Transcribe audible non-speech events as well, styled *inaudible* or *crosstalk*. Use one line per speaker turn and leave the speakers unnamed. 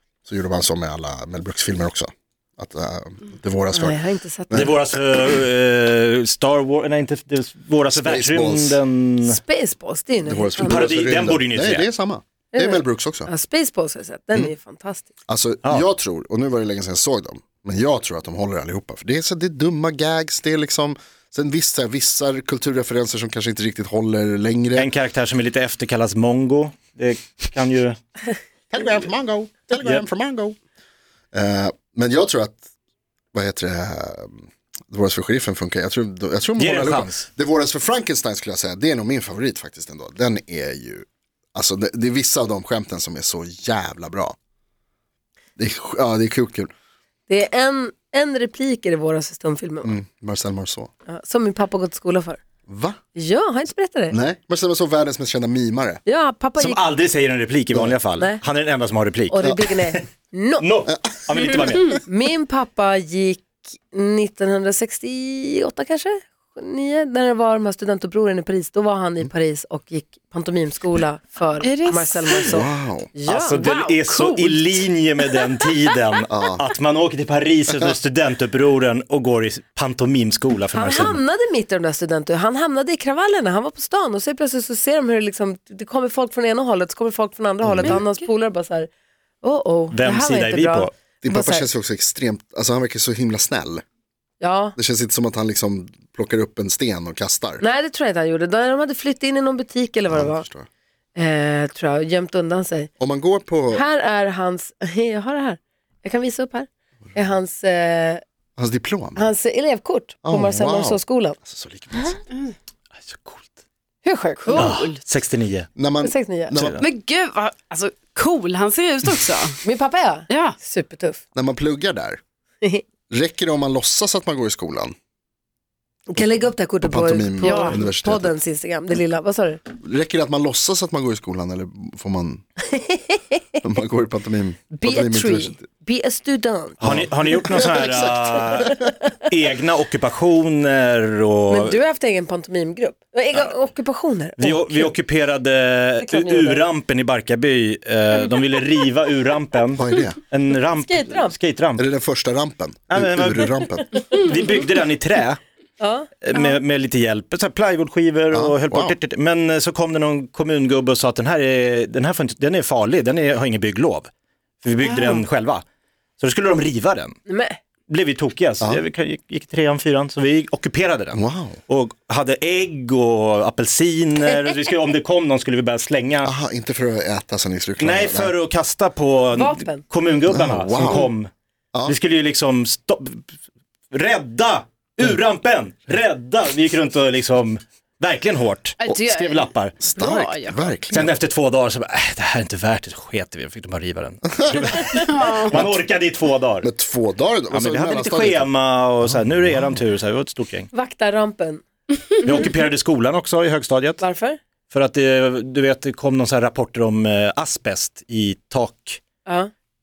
Så gjorde man så med alla Mel Brooks-filmer också. Att eh, det våras för.
Nej, jag har inte sett
Det
det.
våras för eh, Star Wars, nej inte, det våras för
Spaceballs.
världsrymden.
Spaceballs, det är ju
Det
nu.
våras för
Parodi,
det våras för
den
rymden.
borde ju ni inte
Nej,
säga.
det är samma. Det Alltså- är
det?
Mel Brooks också.
Ja, Spaceballs har jag sett, den
Mm.
är ju fantastisk.
Alltså jag tror, och nu var det länge sedan jag såg dem, men jag tror att de håller allihopa. För det är, så, det är dumma gags, det är liksom, sen vissa, vissa kulturreferenser som kanske inte riktigt håller längre.
En karaktär som är lite efter kallas Mongo. Det kan ju...
Telegram from Mongo, telegram
Japp.
from Mongo. Eh, men jag tror att, vad heter det, Det våras för sheriffen funkar, jag tror, jag tror man
Ge det
håller
en
allihopa.
chans.
Det våras för Frankenstein skulle jag säga, det är nog min favorit faktiskt ändå. Den är ju, alltså det, det är vissa av de skämten som är så jävla bra. Det är, sj- ja, det är sjukt kul.
Det är en, en replik i det våras i stumfilmen,
Mm, Marcel Marceau.
ja, som min pappa gått i skola för.
Va?
Ja, har jag inte berättat det?
Nej, Marcel Marceau, världens mest kända mimare.
Ja, pappa
Som
gick
aldrig säger en replik i vanliga fall.
Nej.
Han är den enda som har replik.
och repliken är no.
No! Han vill inte vara med.
Min pappa gick 1968 kanske? 9, när det var de här studentupproren i Paris, då var han i Paris och gick pantomimskola
Är det
för Marcel Marceau.
Wow.
Ja,
Alltså det
wow,
är så i
coolt.
linje med den
*laughs*
tiden att man åker till Paris efter studentupproren och går i pantomimskola för
Han
Marcel.
hamnade mitt i de där studenterna, han hamnade i kravallerna, han var på stan och så plötsligt så ser de hur det, liksom, det kommer folk från ena hållet, så kommer folk från andra hållet och han och hans polare bara så här, oh oh, det
Mm.
här
Vem
var
sida
inte
är vi
bra.
på? Alltså,
Din
Bara så
pappa
här-
känns ju också extremt, alltså han verkar så himla snäll.
Ja,
Det känns inte som att han liksom plockar upp en sten och kastar.
nej det tror jag inte han gjorde, de hade flyttat in i någon butik eller vad det
Ja, jag
var,
förstår.
eh, tror jag, gömt undan sig.
Om man går på
Här är hans, *laughs* jag har det här, jag kan visa upp här, är hans, eh,
hans diplom.
hans elevkort på
Oh,
Marcel
wow.
Marceau-skolan.
Alltså, så likt Marcel.
Mm.
Alltså, Så coolt.
Hur sjukt?
Ah, 69.
När man,
69.
när man,
Men gud vad alltså, cool han ser ut också.
Min pappa *laughs* ja,
ja.
supertuff. *laughs*
när man pluggar där, räcker det om man låtsas att man går i skolan?
Vi kan lägga upp det här kortet
På
på, på,
pantomim- Ja. universitetet.
poddens Instagram, det lilla. Vad sa du?
Räcker det att man låtsas att man går i skolan eller
*laughs*
får man, om man går i pantomim?
Be a
pantomim
tree, be a student.
Har ni, har ni gjort några sådana
*laughs*
här äh, egna ockupationer? Och...
Men du har haft egen pantomimgrupp, och egna ockupationer.
Vi,
Åh,
vi
kul.
ockuperade
klart ni gjorde.
urrampen i Barkarby. Eh, De ville riva urrampen.
Vad är det?
En ramp,
Skateramp.
skateramp.
Är det den första rampen?
Ja, men-
Ur- Urrampen?
Vi byggde den i trä
ja.
eh, med, med lite hjälp, så här plywoodskivor och
Ja,
höll på.
wow.
Men eh, så kom det någon kommungubbe och sa att den här är, den här får inte, den är farlig, den är, har ingen bygglov. För vi byggde den själva. Så då skulle de riva den.
Men,
Blev vi tokiga, så vi kan- gick, gick i trean, fyran, så vi ockuperade den.
Wow.
Och hade ägg och apelsiner, och vi skulle, om det kom någon skulle vi börja slänga.
Aha, inte för att äta sen ni skulle klara
Nej,
det.
för att kasta på
Vapen.
kommungubbarna
Ah, wow.
som kom. Vi skulle ju liksom stopp... rädda urrampen, rädda. Vi gick runt och liksom verkligen hårt
Äh,
och
det-
skrev lappar.
Bra,
Starkt,
Jakob.
verkligen.
Sen efter två dagar så bara, äh, det här är inte värt det, så sket vi i det. fick de bara riva den. Man orkade i två dagar.
Med två dagar.
Ja,
alltså,
men vi hade lite
mellanstadiet.
schema och så här, nu är det eran tur, så här, vi var ett stort gäng.
vakta rampen.
Vi ockuperade skolan också i högstadiet.
Varför?
För att det, du vet, det kom någon så här rapporter om eh, asbest i tak.
Ja.